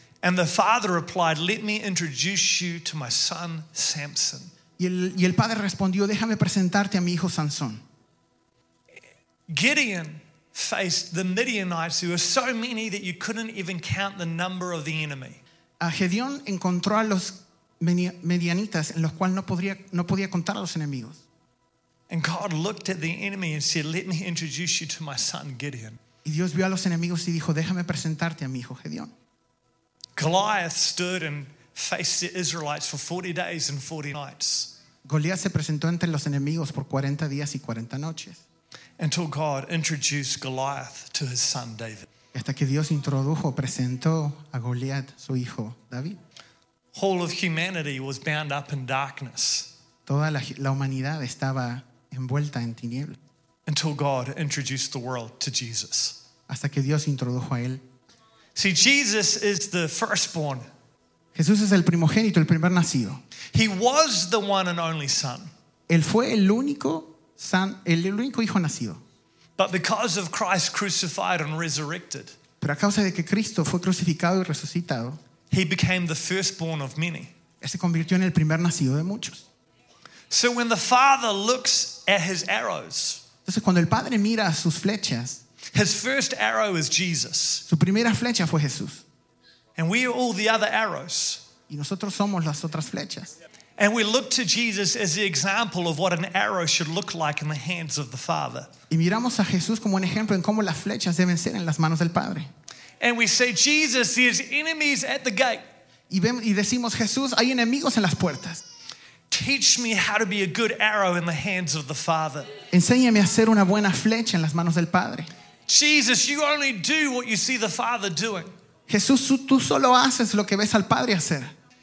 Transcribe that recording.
And the father replied, Let me introduce you to my son, Samson. Y el, y el padre respondió, déjame presentarte a mi hijo Sansón. Gideon faced the Midianites, who were so many that you couldn't even count the number of the enemy. A Gedeón encontró a los meni- medianitas en los cuales no, podría, no podía contar a los enemigos. And God looked at the enemy and said, Let me introduce you to my son, Gideon. Y Dios vio a los enemigos y dijo, déjame presentarte a mi hijo Gedeón. Goliath stood and faced the Israelites for 40 days and 40 nights Goliat se presentó entre los enemigos por 40 días y 40 noches, until God introduced Goliath to his son, David. hasta que Dios introdujo, presentó a Goliat, su hijo David. All of humanity was bound up in darkness Toda la, la humanidad estaba envuelta en tinieblas, until God introduced the world to Jesus. hasta que Dios introdujo a él. See, Jesus is the firstborn, Jesús es el primogénito, el primer nacido. he was the one and only son. Él fue el único, san- el único hijo nacido. But because of Christ crucified and resurrected, Pero a causa de que Cristo fue crucificado y resucitado, he became the firstborn of many. Él se convirtió en el primer nacido de muchos. So when the father looks at his arrows, Entonces cuando el Padre mira sus flechas, his first arrow is Jesus, su primera flecha fue Jesús. and we are all the other arrows. Y nosotros somos las otras flechas. And we look to Jesus as the example of what an arrow should look like in the hands of the Father. Y miramos a Jesús como un ejemplo en cómo las flechas deben ser en las manos del Padre. And we say, Jesus, there's enemies at the gate. Y, vemos, y decimos, Jesús, hay enemigos en las puertas. Teach me how to be a good arrow in the hands of the Father. Enséñame a hacer una buena flecha en las manos del Padre. Jesus, you only do what you see the Father doing. Jesús, tú- tú solo haces lo que ves al Padre hacer.